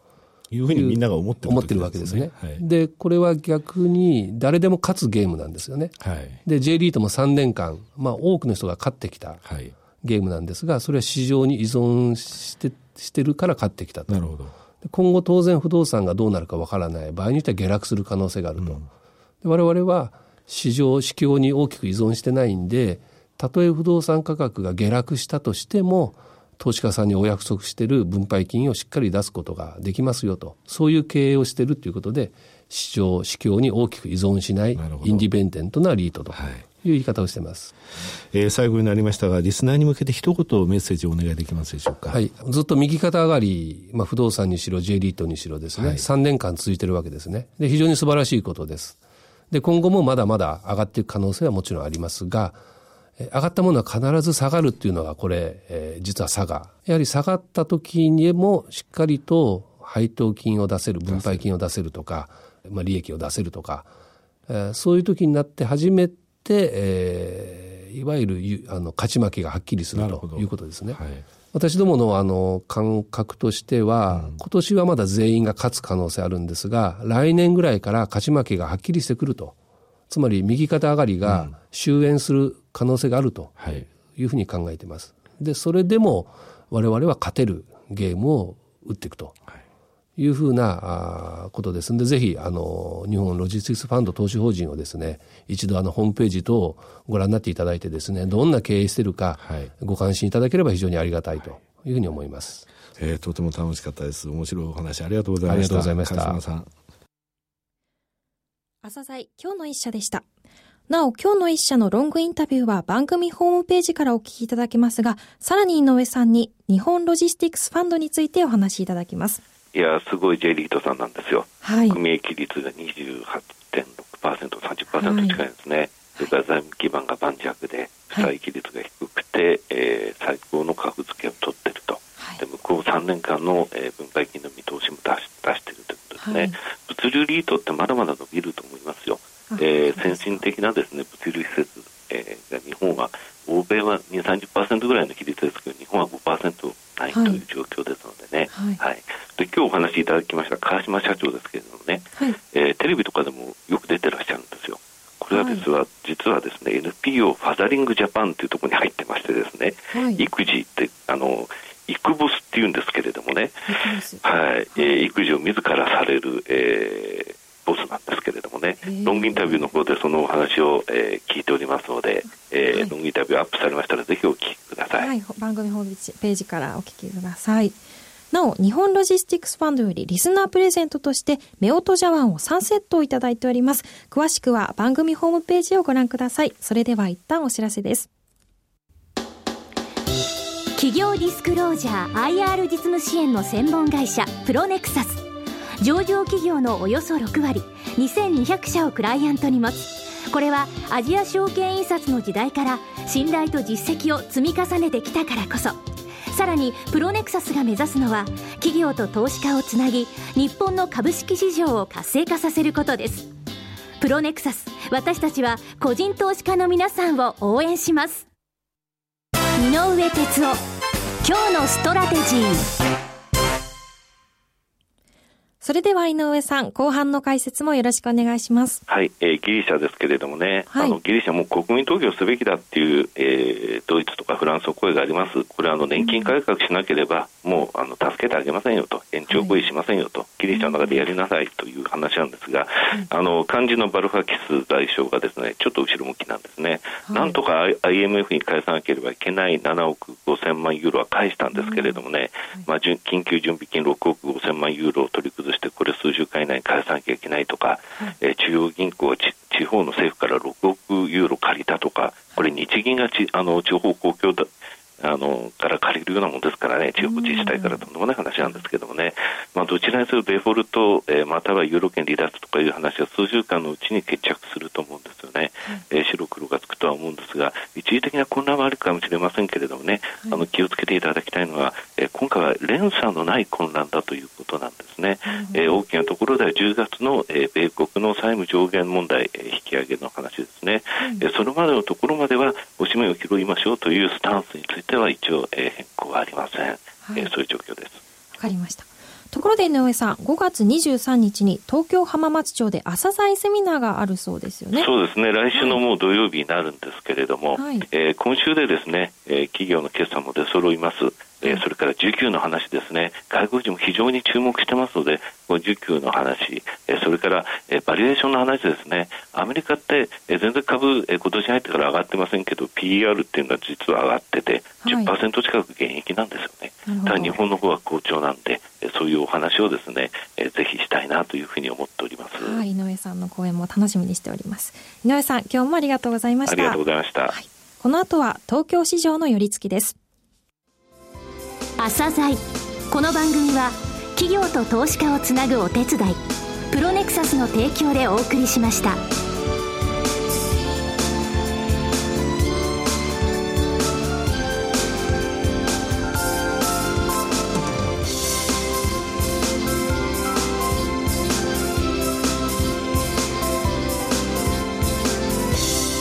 いうふうにみんなが思ってる、思ってるわけですね。はい、で、これは逆に誰でも勝つゲームなんですよね。はい、で、J リートも3年間、まあ多くの人が勝ってきたゲームなんですが、それは市場に依存してしてるから勝ってきたと。なるほど。今後当然不動産がどうなるかわからない。場合によっては下落する可能性があると。うん、我々は市場、市況に大きく依存してないんで、たとえ不動産価格が下落したとしても、投資家さんにお約束している分配金をしっかり出すことができますよと、そういう経営をしているということで、市場、市況に大きく依存しない、インディペンデントなリートと。いう言い方をしてます、えー、最後になりましたが、リスナーに向けて一言メッセージをお願いできますでしょうか？はい。ずっと右肩上がり、まあ、不動産にしろ、J リートにしろですね、はい、3年間続いてるわけですね。で、非常に素晴らしいことです。で、今後もまだまだ上がっていく可能性はもちろんありますが、上がったものは必ず下がるっていうのがこれ、えー、実は差が。やはり下がった時にもしっかりと配当金を出せる、分配金を出せるとか、まあ、利益を出せるとか、えー、そういう時になって初めて、えー、いわゆるあの勝ち負けがはっきりするということですね。はい、私どものあの感覚としては、うん、今年はまだ全員が勝つ可能性あるんですが、来年ぐらいから勝ち負けがはっきりしてくると。つまり右肩上がりが終焉する可能性があるというふうに考えています。で、それでも我々は勝てるゲームを打っていくと。いうふうなことですんで、ぜひ、あの、日本ロジスティクスファンド投資法人をですね、一度あの、ホームページ等ご覧になっていただいてですね、どんな経営してるか、ご関心いただければ非常にありがたいというふうに思います。えー、とても楽しかったです。面白いお話ありがとうございました。ありがとうございました。朝鮮今日の一社でした。なお、今日の一社のロングインタビューは番組ホームページからお聞きいただけますが、さらに井上さんに日本ロジスティックスファンドについてお話しいただきます。いや、すごい J リートさんなんですよ。はい。組益率が28.6%、30%近いですね。はい、それから財務基盤が盤石で、負債比率が低くて、はい、えー、最高の格付けを取ってると。はい、で向こう3年間の、えー、分配金の見通しも出し出してるということですね。物流流リートってまだまだ伸びると思いますよ。えー、先進的なですね物流施設、えー、が日本は欧米は2、30%ぐらいの比率ですけど日本は5%ないという状況ですのでね、はい、はい、で今日お話しいただきました川島社長ですけれどもね、はい、えー、テレビとかでもよく出てらっしゃるんですよ。これは実は、はい、実はですね NPO ファザリングジャパンというところに入ってましてですね、はい、育児ってあの育ボスっていうんですけれどもね、はい、えー、育児を自らされる、えー、ボスなんですけれどもね、ロングインタビューの方でそのお話を、えー、聞いておりますので、えー、はい、ロングインタビューアップされましたらぜひお聞きください。はい、番組ホームページからお聞きください。なお、日本ロジスティックスファンドよりリスナープレゼントとして、夫婦茶碗を3セットをいただいております。詳しくは番組ホームページをご覧ください。それでは一旦お知らせです。企業ディスクロージャー IR 実務支援の専門会社プロネクサス上場企業のおよそ6割2200社をクライアントに持つ。これはアジア証券印刷の時代から信頼と実績を積み重ねてきたからこそ。さらにプロネクサスが目指すのは企業と投資家をつなぎ日本の株式市場を活性化させることです。プロネクサス私たちは個人投資家の皆さんを応援します。井上哲夫今日のストラテジー。それでは井上さん、後半の解説もよろしくお願いします。はい、えー、ギリシャですけれどもね、はい、あのギリシャも国民投票すべきだっていう、えー、ドイツとかフランスの声があります。これはあの年金改革しなければ、うん、もうあの助けてあげませんよと、延長合意しませんよと、はい、ギリシャの中でやりなさいという話なんですが、うん、あの肝心のバルファキス外相がですね、ちょっと後ろ向きなんですね。はい、なんとか IMF に返さなければいけない7億5000万ユーロは返したんですけれどもね、うん、まあ、緊急準備金6億5000万ユーロを取り崩して、これ数週間以内に返さなきゃいけないとか、はい、えー、中央銀行は地方の政府から6億ユーロ借りたとか、これ日銀がちあの地方公共だあのから借りるようなものですからね、地方自治体からとんでもない話なんですけどもね、まあ、どちらにせよデフォルト、えー、またはユーロ圏離脱とかいう話は数週間のうちに決着すると思うんですよね、えー、白黒がつくとは思うんですが、一時的な混乱はあるかもしれませんけれどもね、あの気をつけていただきたいのは、えー、今回は連鎖のない混乱だということなんですね、えー、大きなところでは10月の、えー、米国の債務上限問題、えー、引き上げの話ですね、えー、それまでのところまではおしめを拾いましょうというスタンスについては一応、えー、変更はありません、はい、えー、そういう状況です。わかりました。ところで井上さん、5月23日に東京浜松町で朝鮮セミナーがあるそうですよね。そうですね。来週のもう土曜日になるんですけれども、はい、えー、今週でですね、えー、企業の決算も出揃います。えー、それから19の話ですね、外国人も非常に注目してますので、19の話、えー、それから、えー、バリエーションの話ですね、アメリカって、えー、全然株、えー、今年入ってから上がってませんけど、PER っていうのは実は上がってて、10%近く減益なんですよね。ただ日本の方は好調なんで、そういうお話をですね、えー、ぜひしたいなというふうに思っております。はい、井上さんの講演も楽しみにしております。井上さん、今日もありがとうございました。ありがとうございました。はい、この後は東京市場の寄り付きです。朝鮮この番組は企業と投資家をつなぐお手伝いプロネクサスの提供でお送りしました。